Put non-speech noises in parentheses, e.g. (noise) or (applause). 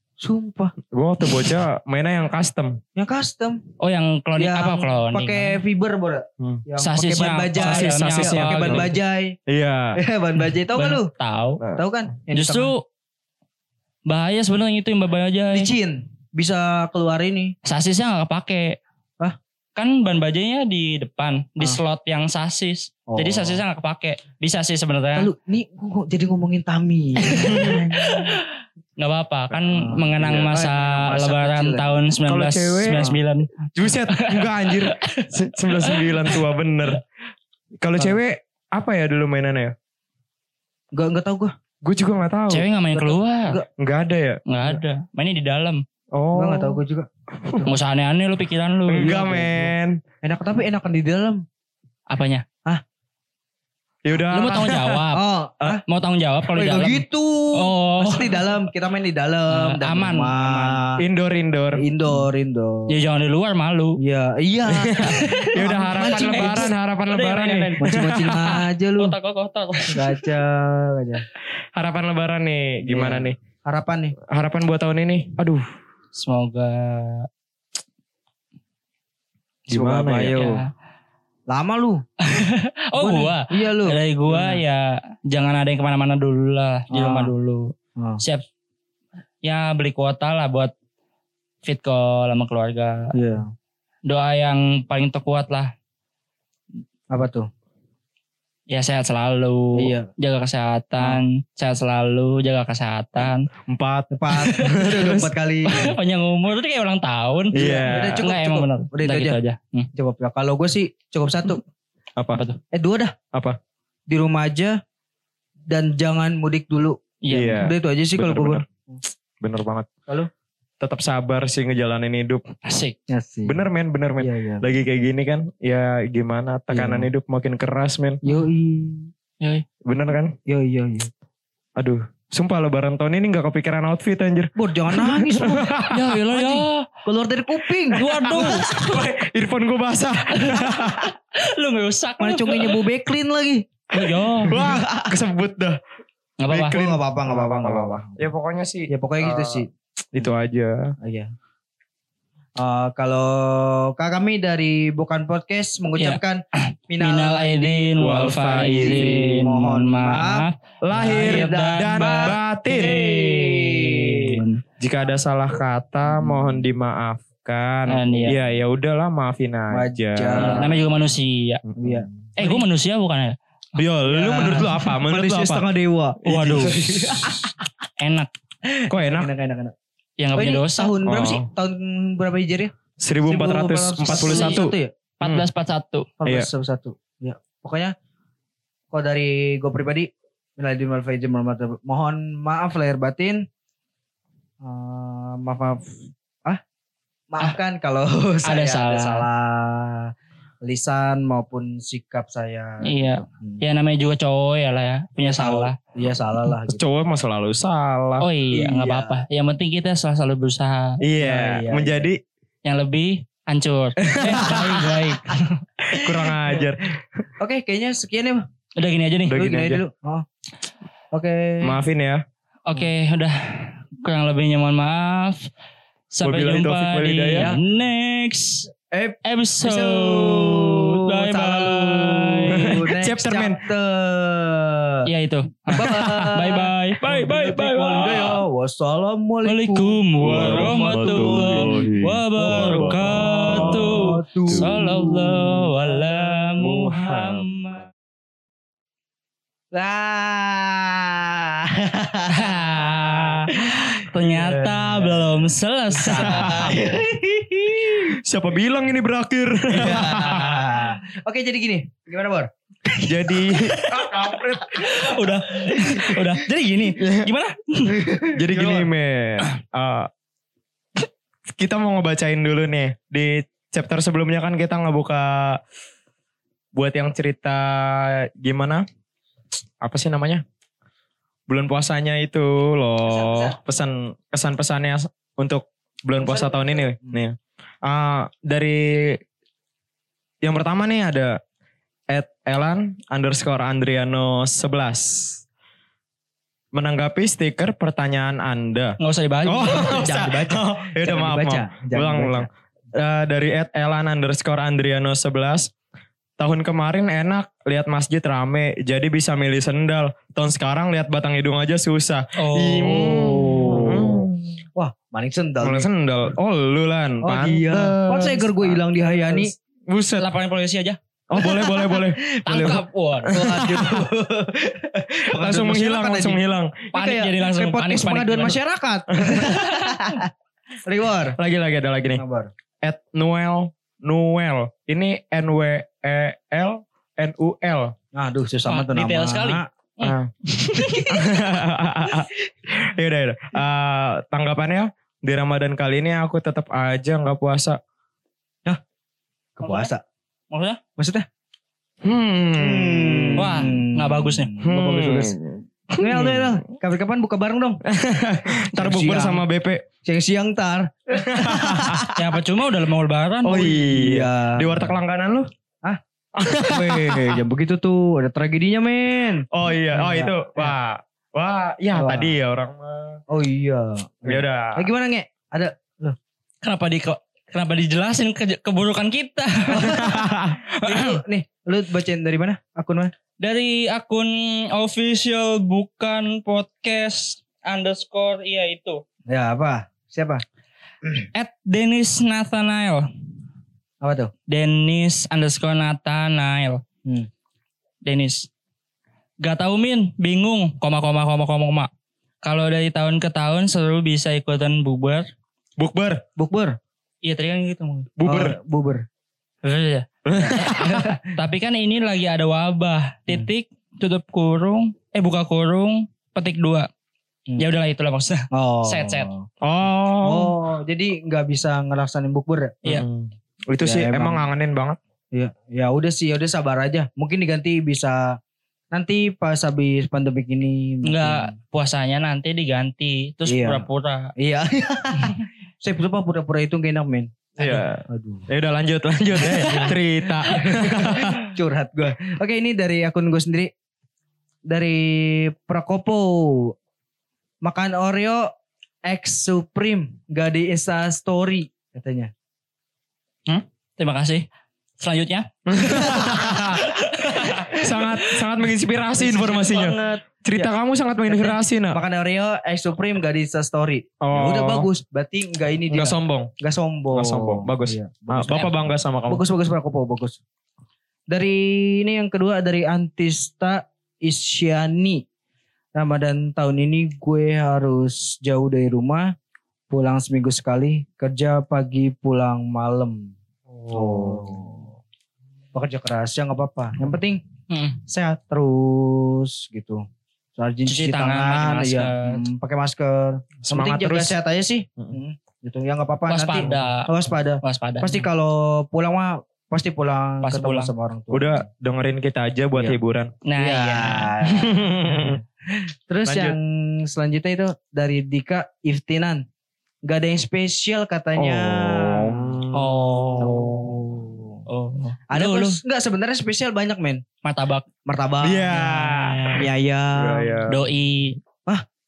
Sumpah. Gue waktu bocah mainnya yang custom. Yang custom. oh yang kloning Yang apa kan? kloning Pakai fiber bro. Hmm. Yang pakai Sasisnya ban apa, bajai. dalamnya sasisnya apa Pakai ban gitu. bajai. (laughs) Iya. Eh, ban bajai. Tahu gak Ban- lu? tahu Tahu kan? Yang di justru bahaya sebenarnya itu yang bahaya tengah. licin. Bisa keluar ini. sasisnya gak kepake Hah? kan ban bajanya di depan di Ah. slot yang sasis jadi Oh. sasisnya gak kepake bisa sih sebenarnya Lalu nih gua kok jadi ngomongin (laughs) Tami. nggak apa-apa kan Ah, mengenang iya. masa Oh, iya, masa lebaran kecil ya. Oh. tahun Kalau cewek- 1999 Juset, enggak anjir. Se- 99 tua bener. Kalau cewek apa ya dulu mainannya? ya? Enggak enggak tahu gua. Gue juga nggak tahu. Cewek nggak main keluar. Nggak ada ya? Nggak ada. Mainnya di dalam. Oh. Gua enggak tahu gua juga. Nggak usah aneh-aneh lu pikiran lu. Enggak Iya, men. Enak tapi enakan di dalam. Apanya? Ya udah. Lu mau tanggung jawab? Oh, ah, mau tanggung jawab kalau di enggak dalam? gitu. Oh. Pasti di dalam, kita main di Eh, dalam, dalam aman, rumah. Indoor indoor. Indoor, indoor. Ya jangan di luar malu. Iya, iya. Ya udah harapan Mancing, eh, lebaran, harapan Udah, lebaran udah, nih. udah. Macin-macin aja lu. Kotak kotak. Gaca, gaca. Harapan lebaran nih. Gimana Iya. nih? Harapan nih. Harapan buat tahun ini. Aduh. Semoga Semoga Gimana baik ya? Yo. ya. Lama lu. Oh Gua gua. Iya lu. Dari gua Gimana? ya jangan ada yang kemana-mana dulu lah di Ah. rumah dulu. Ah. Siap. Ya beli kuota lah buat fit ke sama keluarga. Iya. Doa yang paling terkuat lah. Apa tuh? Ya sehat selalu. Iya. Ah. Jaga kesehatan. Sehat selalu. Jaga kesehatan. Empat. Empat. Udah empat kali. (laughs) Panjang umur itu kayak ulang tahun. Udah Iya. Iya. Iya. cukup, Enggak emang cukup. benar. Udah itu gitu aja. Hmm. Cukup ya. Kalau gue sih cukup satu. Apa? Apa tuh? Eh dua dah. Apa? Di rumah aja. Dan jangan mudik dulu. Iya. Udah itu aja sih kalau gue. bener. Bener banget. Lalu? Tetap sabar sih ngejalanin hidup. Asik. Ya sih. Bener men, bener men. Iya, iya. Lagi kayak gini kan, ya gimana tekanan Iya. hidup makin keras men. Yoi. Bener kan? Yoi, yoi. Aduh, sumpah lebaran tahun ini gak kepikiran outfit anjir. Bor jangan nangis. Bor. (laughs) Ya ilah ya. Keluar dari kuping. Waduh. Earphone gue basah. (laughs) (laughs) Lu merusak. Mana lu. cunginya Bu Beklin lagi. Iya. Wah, kesebut dah. Gak apa-apa. Beklin. Nggak apa-apa, nggak apa-apa, nggak apa-apa. Ya pokoknya sih Ya pokoknya gitu Eh, sih. itu aja. Oh, Iya. Eh, kalau kak kami dari bukan podcast mengucapkan (clears throat) minal, Minal aidin wal faizin. Mohon maaf. Lahir Lahir dan dan batin. Jika ada salah kata Hmm. mohon dimaafkan. Dan ya. Ya ya udahlah maafin Eh, Wajar. aja. Namanya juga manusia. Iya. Eh gue manusia bukan ya? Yo, lu menurut lu apa? Menurut lu Manusia apa? setengah dewa. Waduh. (laughs) Enak. Kok enak? Enak enak enak. Yang gak Oh, ini punya dosa. tahun berapa Oh. sih? Tahun berapa hijriah? 1441. 1441 ya? 1441. Hmm. 1441. Ya. Pokoknya kalau dari gue pribadi minal aidin wal faizin. Mohon maaf- Mohon maaf lahir batin. Eh, maaf maaf. Ah? Maafkan kalau (laughs) saya ada salah. salah. lisan maupun sikap saya. Iya. Hmm. Ya namanya juga cowok ya lah ya. Punya salah. Iya salah lah gitu. Cowok mah selalu salah. Oh iya Iya. nggak apa-apa. Yang penting kita selalu, selalu berusaha. iya, Iya, menjadi Yang lebih hancur. (laughs) eh, baik baik. kurang (laughs) ajar. Oke, kayaknya sekian ya. Bang. Udah gini aja nih. Udah Lu gini gini aja aja. dulu. Oh. Oke. Maafin ya. Oke, udah kurang lebihnya mohon maaf. Sampai Wabillahi jumpa taufiq wal di hidayah. next Eh, episode. Bye Salah bye. lu. (laughs) Next Chapter, man. chapter. (laughs) Iya itu. Bye bye. Bye bye bye bye. Wassalamualaikum Waalaikumsalam warahmatullahi wabarakatuh. Sallallahu ala Muhammad. Wah. Ternyata belum (laughs) selesai. Siapa bilang ini berakhir? (laughs) Oke, jadi gini. Gimana, Bor? Jadi udah, udah. Jadi gini, gimana? Jadi gini men, Eh, kita mau ngebacain dulu nih di chapter sebelumnya kan kita ngebuka buat yang cerita gimana? Apa sih namanya? Bulan puasanya itu loh pesan kesan pesannya untuk bulan puasa tahun ini nih. Eh, dari yang pertama nih ada at Elan underscore Andriano 11 menanggapi stiker pertanyaan Anda. Oh, Nggak usah dibaca. usah. Jangan dibaca. Oh, ya udah Jangan maaf, dibaca, maaf. jangan Ulang, dibaca. ulang. Eh, dari at Elan underscore Andriano 11. Tahun kemarin enak lihat masjid rame, jadi bisa milih sendal. Tahun sekarang lihat batang hidung aja susah. Hmm. Oh. Wah, manik sendal. Milih sendal. Oh, lu lan. Oh iya. Kok seger gue hilang di Hayani? Buset. Laporan polisi aja. Oh, boleh, boleh, (laughs) boleh. Boleh. Tangkap. Waduh. Waduh. Langsung menghilang, Masyarakat langsung aja. menghilang. Panik Kayak jadi langsung. Repot Panik, kes panik. pengaduan Waduh. masyarakat. (laughs) Reward. Lagi, lagi ada lagi nih. Kabar. at Noel Noel ini N W E L N U L Aduh susah Wah, banget tuh nama. Ah, detail sekali. Eh. Ah. (laughs) yaudah, yaudah. Eh, tanggapannya di Ramadan kali ini aku tetap aja nggak puasa. Ke puasa. Maksudnya? Maksudnya? Hmm. Wah, nggak bagus nih. Nggak bagus, bagus. Noel, Hmm. Noel, kapan-kapan buka bareng dong. Ntar bukber Siang. sama BP. Siang-siang tar. Ya apa cuma udah mau lebaran. Oh Iya. iya. Di warteg langganan lu? (laughs) Weh, jangan begitu tuh. Ada tragedinya, men. Oh iya. Oh Iya. itu. Wah. Wah, ya Wah. tadi ya orang mah. Oh iya. Ya Eh, udah. gimana, Nge? Kenapa di kenapa dijelasin ke- keburukan kita? (clears throat) Nih, lu bacain dari mana? Akun mana? Dari akun official bukan podcast underscore iya itu. Ya, apa? Siapa? At Dennis Nathanael. Apa tuh? Dennis underscore Nathanael. Hmm. Dennis. Gak tau Min, bingung. Koma, koma, koma, koma, koma. Kalau dari tahun ke tahun selalu bisa ikutan bubar. Bukber. Bukber. Iya tadi kan gitu. Mung. Bukber. Oh, buber. Iya. Tapi kan ini lagi ada wabah. Titik, tutup kurung, eh buka kurung, petik dua. Hmm. Ya udahlah itulah maksudnya. Oh. Set, set. Oh. Oh, jadi nggak bisa ngelaksanin bukber Iya. ya? Mm. Ya, Itu sih emang emang. ngangenin banget. Iya. Ya udah sih, ya udah sabar aja. Mungkin diganti bisa nanti pas habis pandemi ini. mungkin. Enggak. Puasanya nanti diganti, terus Iya. pura-pura. Iya. (laughs) Saya lupa pura-pura itu gak enak men. Iya. Aduh. Ya udah lanjut lanjut Eh, cerita. (laughs) Curhat gue. Oke ini dari akun gue sendiri. Dari Prakopo. Makan Oreo X Supreme. Gak di Insta Story katanya. Terima kasih. Selanjutnya, sangat sangat Iya. menginspirasi informasinya. Banget. Cerita Iya. kamu sangat menginspirasi, Nak. Makan Oreo X Supreme gak di Insta Story. Ya Oh. udah bagus. Berarti gak ini dia. Enggak sombong. Gak sombong. Nggak sombong, bagus. Iya. Ah, Bapak bangga sama kamu. Bagus bagus Prakopo, bagus. Dari ini yang kedua dari Antista Isyani. Ramadan tahun ini gue harus jauh dari rumah, pulang seminggu sekali, kerja pagi pulang malam. Oh. Oh. Pekerja keras ya nggak apa-apa. Yang penting Mm. sehat terus gitu. Rajin Cuci cuci, tangan, tangan, pakai ya, masker. mm, pakai masker. Yang penting Semangat jaga terus. sehat aja sih. Mm. Mm, Gitu ya nggak apa-apa nanti. waspada, Waspada. waspada. Pasti kalau pulang mah pasti pulang Pasti ketemu pulang. sama orang tua. Udah dengerin kita aja buat Iya. hiburan. Nah, Iya. iya. (laughs) Terus Lanjut. yang selanjutnya itu dari Dika Iftinan. Gak ada yang spesial katanya. Oh. Oh. Oh. Ada Lu, lu, lu. Enggak sebenarnya spesial banyak men. Martabak, Martabak. Iya. Mie ayam. Iya, (laughs) iya. doi.